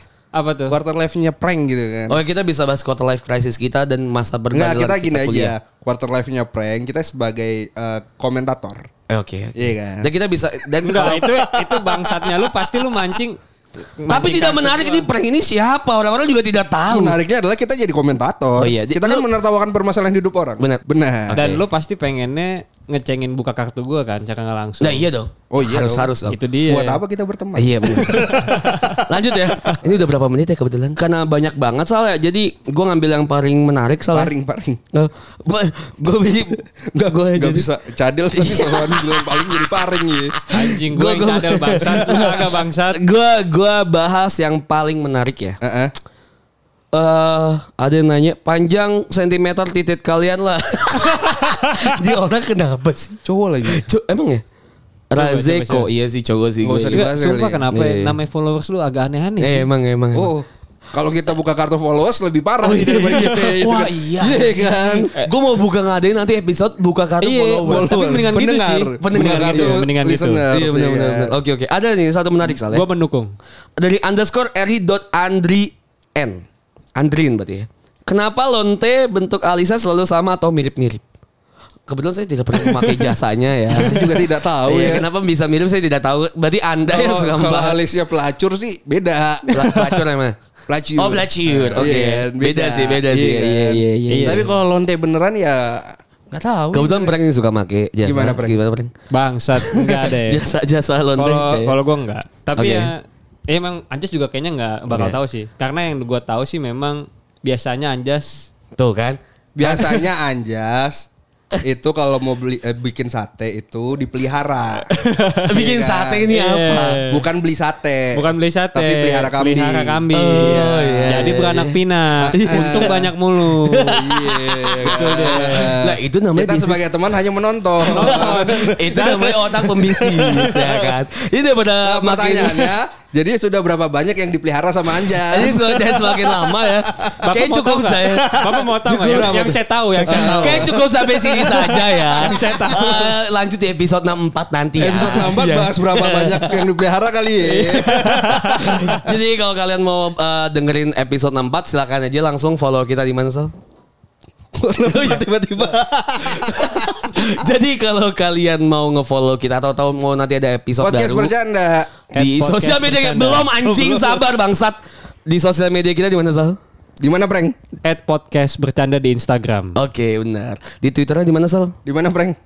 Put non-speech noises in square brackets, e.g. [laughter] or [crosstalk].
Apa tuh? quarter life-nya prank gitu kan? Oh kita bisa bahas quarter life crisis kita dan masa Enggak, bergandalan kita gini kuliah. aja. Quarter life-nya prank, kita sebagai eh, komentator. Eh, Oke. oke. Iya kan? Dan kita bisa dan kalau- Enggak itu itu bangsatnya lu pasti lu mancing. gitu. tapi mancing tidak kasus menarik gua. ini prank ini siapa orang-orang juga tidak tahu. Menariknya adalah kita jadi komentator. Oh iya, di- Kita kan menertawakan permasalahan hidup orang. Benar. Benar. Dan lu pasti pengennya ngecengin buka kartu gua kan cara nggak langsung. Nah iya dong. Oh, iya harus dong. harus dong. Itu dia. Buat apa kita berteman? Iya [laughs] benar. Lanjut ya. Ini udah berapa menit ya kebetulan? Karena banyak banget soalnya. Jadi gue ngambil yang paling Eh, menarik soalnya. [laughs] Paring, paring. Gue bisa. Gue Gak, bisa cadel Iya. tapi sosokan bilang paling jadi paring ya. Anjing gue Gua- yang gua- cadel bangsat, [laughs] lu agak bangsat. Gue bahas yang paling menarik ya. Heeh. Eh ada yang nanya panjang sentimeter titik kalian [laughs] lah. Di orang kenapa sih? Cowok lagi. Co- emang ya? Coba, Razeko coba, coba. iya sih cowok sih. Nggak gua usah ingat. Enggak, dibahas sumpah kali. kenapa Iya, ya? iya. Namanya followers lu agak aneh-aneh sih. Eh, emang emang. emang. Oh. Kalau kita buka kartu followers lebih parah nih [laughs] daripada kita. ya Oh Wah kan? iya. Iya kan? Gue mau buka ngadain nanti episode buka kartu Iya, followers. tapi mendingan gitu Pendengar. sih. Pendengar Mendingan gitu. gitu, mendingan gitu. Listener. Iya Harus benar iya. benar. benar. Oke oke. Ada nih satu menarik soalnya. Gue mendukung. Dari underscore ri dot andri n. Andrin berarti ya. Kenapa lonte bentuk alisnya selalu sama atau mirip-mirip? Kebetulan saya tidak [laughs] pernah memakai jasanya ya. Saya juga tidak tahu ya. Iya, Kenapa bisa mirip saya tidak tahu. Berarti anda yang Kalau suka kalau membahas. alisnya pelacur sih beda. Pla- Pelacur emang. Pelacur. Oh pelacur. Oke. Iya, Beda sih, beda Iya sih. kan? Iya iya iya. Iya. Tapi kalau lonte beneran ya nggak tahu. Kebetulan prank ini suka make jasa. Gimana prank? Gimana prank? Bangsat, enggak ada [laughs] ya. Jasa jasa lonte. Kalau kayak. kalau gue enggak. Tapi Oke. ya ya emang Anjas juga kayaknya enggak bakal Oke. tahu sih. Karena yang gue tahu sih memang biasanya Anjas Tuh kan. Biasanya anjas itu kalau mau beli eh, bikin sate itu dipelihara. [laughs] [laughs] Iya Bikin kan? Ah, sate ini Iya. apa? Bukan beli Eh, sate. bukan beli sate, Tapi pelihara kambing. Pelihara kambing. Oh, iya, Jadi iya, beranak iya. [laughs] pinak. Untung banyak mulu. [laughs] Iya. kan? Lah, itu namanya Kita bisnis. Oh, sebagai teman hanya [laughs] menonton. Oh, itu namanya otak pembisnis ya kan. Ini daripada Nah, makin Pertanyaannya, jadi sudah berapa banyak yang dipelihara sama [laughs] ini anjas? sudah semakin lama ya. Bapak Kayaknya mau cukup tahu nggak? saya. Bapak mau tahu nggak? Cukup yang, apa yang tuh? saya tahu, yang [laughs] saya tahu. Kayaknya cukup sampai [laughs] sini saja ya. Yang saya tahu. Eh, lanjut di episode 64 nanti ya. Episode 64 Iya. bahas berapa banyak yang dipelihara kali ya. [laughs] Jadi kalau kalian mau eh, dengerin episode 64 silakan aja langsung follow kita di mana [laughs] Sal? Kenapa Tiba-tiba. Jadi kalau kalian mau nge-follow kita atau tahu mau nanti ada episode Podcast baru bercanda. di Podcast sosial media bercanda. belum anjing [laughs] Oh, belum. sabar bangsat. Di sosial media kita di mana Sal? Di mana prank? At podcast bercanda di Instagram. Oke, benar. Di Twitternya di mana Sal? Di mana prank?